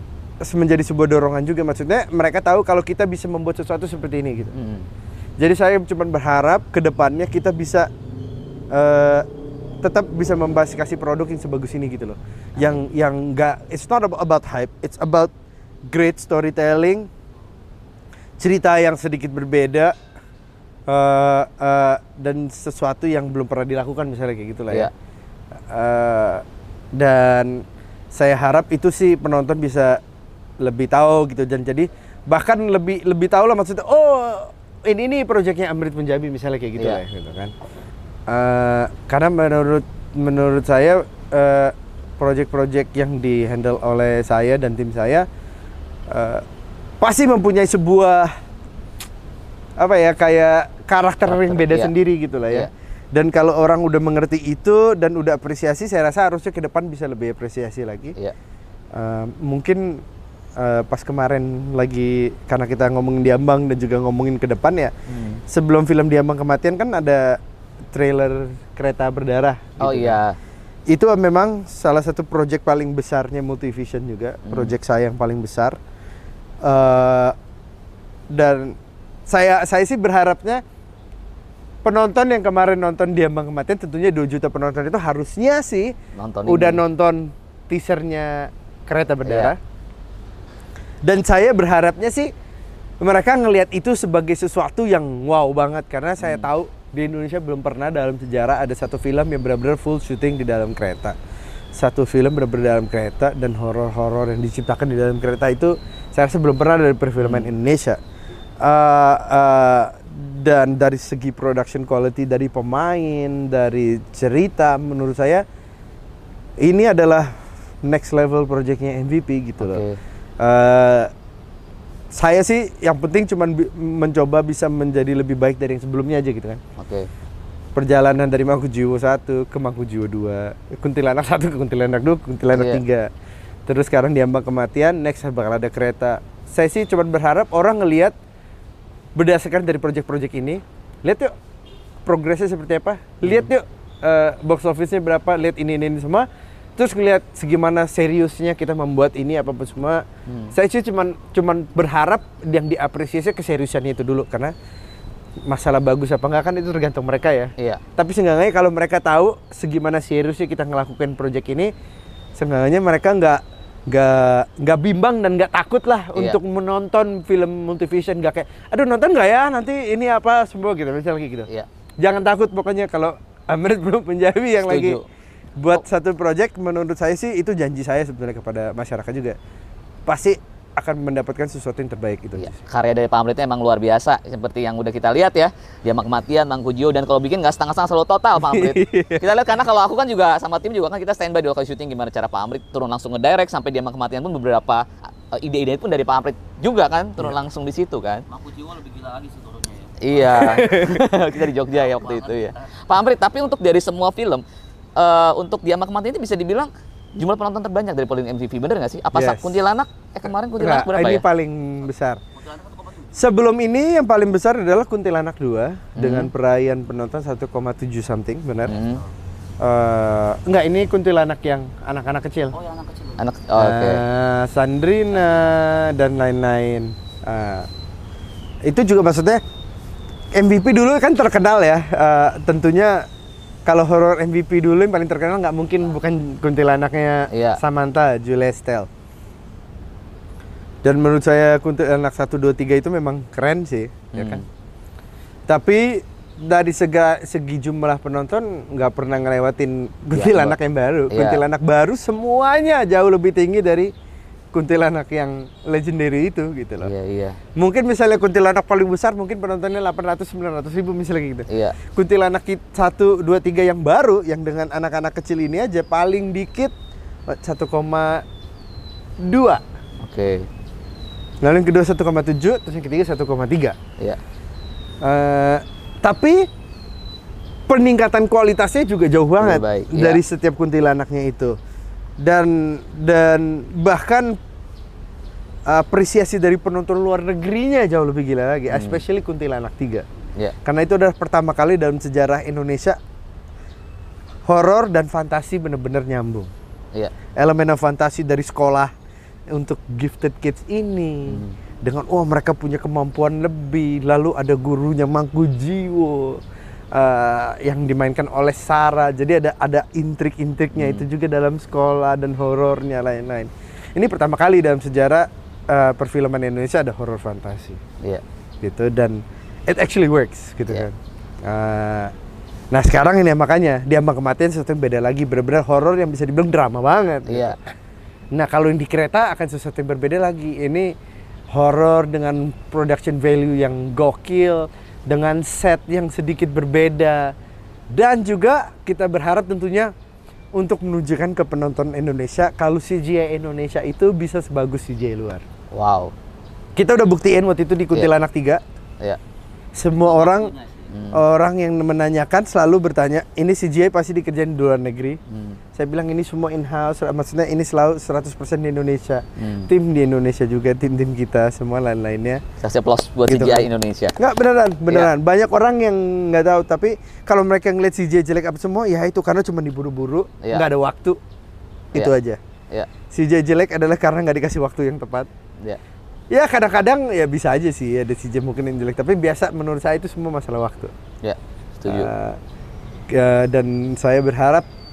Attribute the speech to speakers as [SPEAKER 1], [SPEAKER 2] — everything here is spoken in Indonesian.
[SPEAKER 1] menjadi sebuah dorongan juga maksudnya mereka tahu kalau kita bisa membuat sesuatu seperti ini gitu.
[SPEAKER 2] Hmm.
[SPEAKER 1] Jadi saya cuma berharap ke depannya kita bisa eh, tetap bisa membahas kasih produk yang sebagus ini gitu loh. Yang yang enggak it's not about, hype, it's about great storytelling, cerita yang sedikit berbeda eh, eh, dan sesuatu yang belum pernah dilakukan misalnya kayak gitulah
[SPEAKER 2] Iya.
[SPEAKER 1] ya. Eh, dan saya harap itu sih penonton bisa lebih tahu gitu dan jadi bahkan lebih lebih tahu lah maksudnya oh ini nih proyeknya Amrit Punjabi misalnya kayak gitu
[SPEAKER 2] Iya.
[SPEAKER 1] lah gitu kan Eh, karena menurut menurut saya eh, project-project yang di handle oleh saya dan tim saya eh, pasti mempunyai sebuah apa ya kayak karakter, yang
[SPEAKER 2] Karakter,
[SPEAKER 1] beda
[SPEAKER 2] iya.
[SPEAKER 1] sendiri gitu lah
[SPEAKER 2] Iya.
[SPEAKER 1] ya. Dan kalau orang udah mengerti itu dan udah apresiasi, saya rasa harusnya ke depan bisa lebih apresiasi lagi.
[SPEAKER 2] Iya.
[SPEAKER 1] Eh, mungkin eh, pas kemarin lagi karena kita ngomongin Diambang dan juga ngomongin ke depan ya.
[SPEAKER 2] Hmm.
[SPEAKER 1] Sebelum film Diambang Kematian kan ada trailer kereta berdarah.
[SPEAKER 2] Oh
[SPEAKER 1] gitu kan.
[SPEAKER 2] iya.
[SPEAKER 1] Itu memang salah satu project paling besarnya Multivision juga,
[SPEAKER 2] Hmm.
[SPEAKER 1] project saya yang paling besar. Eh, dan saya saya sih berharapnya penonton yang kemarin nonton Diambang Kematian tentunya 2 juta penonton itu harusnya sih
[SPEAKER 2] Nonton
[SPEAKER 1] udah
[SPEAKER 2] ini.
[SPEAKER 1] nonton teasernya kereta berdarah. Dan saya berharapnya sih mereka ngelihat itu sebagai sesuatu yang wow banget karena saya
[SPEAKER 2] Hmm.
[SPEAKER 1] tahu di Indonesia belum pernah dalam sejarah ada satu film yang benar-benar full syuting di dalam kereta. Satu film benar-benar dalam kereta dan horor-horor yang diciptakan di dalam kereta itu saya rasa belum pernah dari perfilman Indonesia. Eh, eh, dan dari segi production quality dari pemain, dari cerita menurut saya ini adalah next level projectnya MVP gitu loh. Eh, saya sih yang penting cuman bi- mencoba bisa menjadi lebih baik dari yang sebelumnya aja gitu kan.
[SPEAKER 2] Oke.
[SPEAKER 1] Perjalanan dari Mangkujiwo 1 ke Mangkujiwo 2, Kuntilanak 1 ke Kuntilanak 2, Kuntilanak
[SPEAKER 2] Iya.
[SPEAKER 1] 3. Terus sekarang diambang kematian, next bakal ada kereta. Saya sih cuma berharap orang ngelihat berdasarkan dari project-project ini, lihat yuk progresnya seperti apa. Lihat yuk eh, box office-nya berapa, lihat ini, ini ini semua. Terus ngelihat segimana seriusnya kita membuat ini apa apa semua.
[SPEAKER 2] Hmm.
[SPEAKER 1] Saya sih cuman cuman berharap yang diapresiasi keseriusannya itu dulu karena masalah bagus apa enggak kan itu tergantung mereka ya.
[SPEAKER 2] Iya.
[SPEAKER 1] Tapi seenggaknya kalau mereka tahu segimana seriusnya kita ngelakukan project ini, seenggaknya mereka nggak nggak nggak bimbang dan nggak takut lah
[SPEAKER 2] Iya.
[SPEAKER 1] untuk menonton film multivision nggak kayak, aduh nonton nggak ya nanti ini apa semua gitu misalnya gitu.
[SPEAKER 2] Iya.
[SPEAKER 1] Jangan takut pokoknya kalau Amrit belum Punjabi yang lagi Buat satu project menurut saya sih itu janji saya sebenarnya kepada masyarakat juga pasti akan mendapatkan sesuatu yang terbaik itu.
[SPEAKER 2] Iya, karya dari Pak Amritnya emang luar biasa seperti yang udah kita lihat ya. Dia kematian, Mangkujio dan kalau bikin nggak setengah-setengah selalu total Pak Amrit. kita lihat karena kalau aku kan juga sama tim juga kan kita standby di lokasi syuting gimana cara Pak Amrit turun langsung ngedirect sampai dia kematian pun beberapa eh, ide-ide pun dari Pak Amrit juga kan turun langsung di situ kan.
[SPEAKER 3] Mampu jiwa lebih gila lagi sih turunnya ya.
[SPEAKER 2] Iya. kita di Jogja ya waktu itu ya. Pak Amrit, tapi untuk dari semua film eh, untuk Diama Kematian itu bisa dibilang jumlah penonton terbanyak dari polling MTV bener nggak sih? Apa
[SPEAKER 1] Yes.
[SPEAKER 2] Sak- Kuntilanak? Eh kemarin Kuntilanak berapa
[SPEAKER 1] ini
[SPEAKER 2] ya?
[SPEAKER 1] paling besar. Sebelum ini yang paling besar adalah Kuntilanak 2
[SPEAKER 2] Hmm.
[SPEAKER 1] dengan perayaan penonton 1,7 something, benar?
[SPEAKER 2] Hmm.
[SPEAKER 1] Eh, enggak, ini Kuntilanak yang anak-anak kecil.
[SPEAKER 3] Oh yang anak kecil.
[SPEAKER 2] Anak oh, oke.
[SPEAKER 1] Eh, Sandrina dan lain-lain. Eh, itu juga maksudnya MVP dulu kan terkenal ya. Eh, tentunya kalau horor MVP dulu yang paling terkenal nggak mungkin bukan kuntilanaknya
[SPEAKER 2] Iya.
[SPEAKER 1] Samantha Julia Estelle. Dan menurut saya kuntilanak 1 2 3 itu memang keren sih, ya
[SPEAKER 2] Hmm.
[SPEAKER 1] kan? Tapi dari sega, segi jumlah penonton nggak pernah ngelewatin kuntilanak yang baru.
[SPEAKER 2] Iya.
[SPEAKER 1] Kuntilanak baru semuanya jauh lebih tinggi dari kuntilanak yang legendary itu gitu loh.
[SPEAKER 2] Iya, iya.
[SPEAKER 1] Mungkin misalnya kuntilanak paling besar mungkin penontonnya 800 900 ribu misalnya gitu.
[SPEAKER 2] Iya.
[SPEAKER 1] Kuntilanak 1 2 3 yang baru yang dengan anak-anak kecil ini aja paling dikit 1,2.
[SPEAKER 2] Oke.
[SPEAKER 1] Lalu yang kedua 1,7, terus yang ketiga 1,3.
[SPEAKER 2] Iya.
[SPEAKER 1] Eh, tapi peningkatan kualitasnya juga jauh banget
[SPEAKER 2] baik,
[SPEAKER 1] dari setiap kuntilanaknya itu. Dan dan bahkan apresiasi dari penonton luar negerinya jauh lebih gila lagi, especially kuntilanak 3.
[SPEAKER 2] Iya.
[SPEAKER 1] Karena itu adalah pertama kali dalam sejarah Indonesia horor dan fantasi benar-benar nyambung.
[SPEAKER 2] Iya.
[SPEAKER 1] Elemen fantasi dari sekolah untuk gifted kids ini
[SPEAKER 2] Hmm.
[SPEAKER 1] dengan oh mereka punya kemampuan lebih, lalu ada gurunya Mangku Jiwo eh, yang dimainkan oleh Sarah. Jadi ada ada intrik-intriknya
[SPEAKER 2] Hmm.
[SPEAKER 1] itu juga dalam sekolah dan horornya lain-lain. Ini pertama kali dalam sejarah eh, perfilman Indonesia ada horor fantasi
[SPEAKER 2] Iya.
[SPEAKER 1] gitu dan it actually works gitu
[SPEAKER 2] Iya.
[SPEAKER 1] kan. Eh, nah sekarang ini makanya diambang kematian sesuatu yang beda lagi benar-benar horor yang bisa dibilang drama banget. gitu.
[SPEAKER 2] Iya.
[SPEAKER 1] Nah kalau yang di kereta akan sesuatu yang berbeda lagi. Ini horor dengan production value yang gokil, dengan set yang sedikit berbeda, dan juga kita berharap tentunya untuk menunjukkan ke penonton Indonesia kalau CGI Indonesia itu bisa sebagus CGI luar.
[SPEAKER 2] Wow.
[SPEAKER 1] Kita udah buktiin waktu itu di Kuntilanak 3.
[SPEAKER 2] Ya.
[SPEAKER 1] Semua orang.
[SPEAKER 2] Hmm.
[SPEAKER 1] orang yang menanyakan selalu bertanya, ini CGI pasti dikerjain di luar negeri.
[SPEAKER 2] Hmm.
[SPEAKER 1] Saya bilang ini semua in house, maksudnya ini selalu 100% di Indonesia.
[SPEAKER 2] Hmm.
[SPEAKER 1] Tim di Indonesia juga, tim-tim kita semua lain-lainnya.
[SPEAKER 2] Kasih plus buat
[SPEAKER 1] Gitu
[SPEAKER 2] CGI
[SPEAKER 1] kan.
[SPEAKER 2] Indonesia.
[SPEAKER 1] Nggak beneran,
[SPEAKER 2] Iya.
[SPEAKER 1] beneran. Banyak orang yang nggak tahu, tapi kalau mereka ngeliat CGI jelek apa semua, ya itu karena cuma diburu-buru,
[SPEAKER 2] Iya.
[SPEAKER 1] nggak ada waktu. Itu
[SPEAKER 2] Iya.
[SPEAKER 1] aja.
[SPEAKER 2] Ya.
[SPEAKER 1] CGI jelek adalah karena nggak dikasih waktu yang tepat.
[SPEAKER 2] Ya.
[SPEAKER 1] Ya kadang-kadang ya bisa aja sih ada CGI mungkin yang jelek, tapi biasa menurut saya itu semua masalah waktu.
[SPEAKER 2] Ya. Setuju.
[SPEAKER 1] Uh, ya, dan saya berharap